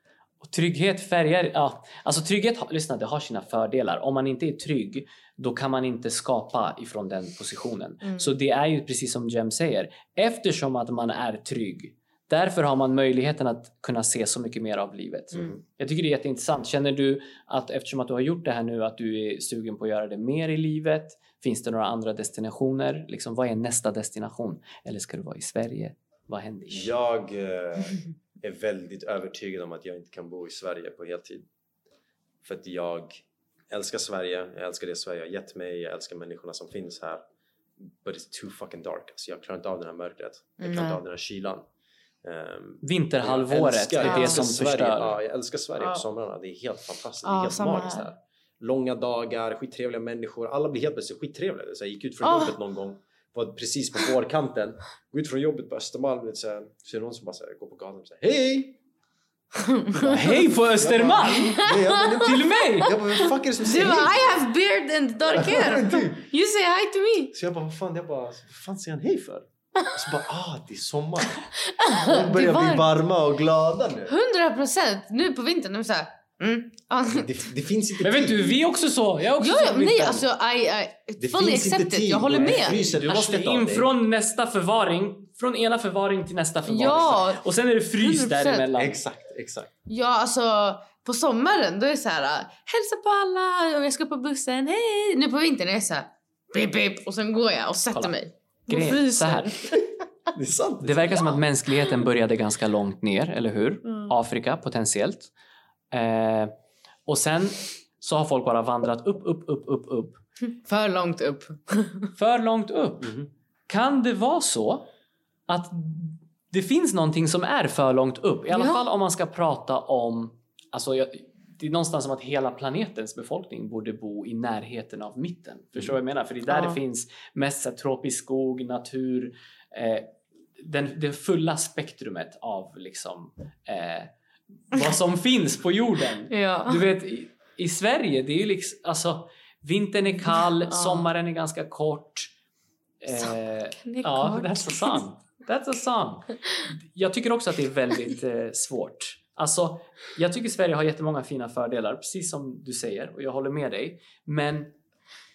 Och trygghet färgar... Ja, alltså trygghet, lyssna, det har sina fördelar. Om man inte är trygg, då kan man inte skapa ifrån den positionen. Mm. Så det är ju precis som Jem säger. Eftersom att man är trygg, därför har man möjligheten att kunna se så mycket mer av livet. Mm. Jag tycker det är jätteintressant. Känner du att eftersom att du har gjort det här nu att du är sugen på att göra det mer i livet? Finns det några andra destinationer? Liksom, vad är nästa destination? Eller ska du vara i Sverige? Vad händer? Jag eh, är väldigt övertygad om att jag inte kan bo i Sverige på heltid. För att jag älskar Sverige, jag älskar det Sverige har gett mig, jag älskar människorna som finns här. But it's too fucking dark. Alltså jag klarar inte av det här mörkret. Jag klarar inte av den här kylan. Um, Vinterhalvåret är det som Sverige. förstör. Ja, jag älskar Sverige Ja. på somrarna. Det är helt fantastiskt. det Ja, är helt magiskt här. här. Långa dagar, skittrevliga människor. Alla blir helt plötsligt skittrevliga. Så jag gick ut från Ah. jobbet någon gång. Var precis på vårkanten. Går ut från jobbet på Östermalm. vet, Så, här, så är det någon som bara så här, går på gatan och säger Hej! Hej på Östermalm! Till mig! jag bara, vem fuck är det som Du säger bara hej? I have beard and dark hair. Typ. You say hi to me. Så jag bara, vad fan, jag bara, vad fan säger han hej för? Och så bara, ah, det är sommar. De börjar bli varma och glada nu. 100 procent. Nu på vintern, de är såhär... Mm. Det, det finns inte Men vet du, vi är också så. Jag är också Ja, så nej, alltså I, I Det fully accept it. tid Jag håller med. fryser Du måste in från nästa förvaring, från ena förvaring till nästa förvaring. Ja. Och sen är det frys 100%. däremellan. Exakt, exakt. Ja, alltså på sommaren då är det så här hälsa på alla och jag ska på bussen, hej. Nu på vintern är det så här bip, bip, och sen går jag och sätter Kolla. mig. Grejen- så här. Det är sant. Det verkar som att mänskligheten började ganska långt ner, eller hur? Mm. Afrika potentiellt. Eh, och sen så har folk bara vandrat upp, upp, upp, upp, upp. För långt upp. För långt upp. Mhm. Kan det vara så att det finns någonting som är för långt upp? I alla Ja. fall om man ska prata om... Alltså jag, det är någonstans som att hela planetens befolkning borde bo i närheten av mitten. Förstår du vad jag menar? För det är där Ja. det finns mest här, tropisk skog, natur, eh, den, det fulla spektrumet av liksom eh, vad som finns på jorden. Ja. Du vet, i, i Sverige, det är ju liksom, alltså vintern är kall, Ja. sommaren är ganska kort. Eh, Sommaren är ja, kort. that's a song. That's a song. Jag tycker också att det är väldigt eh, svårt. Alltså, jag tycker Sverige har jättemånga fina fördelar, precis som du säger, och jag håller med dig. Men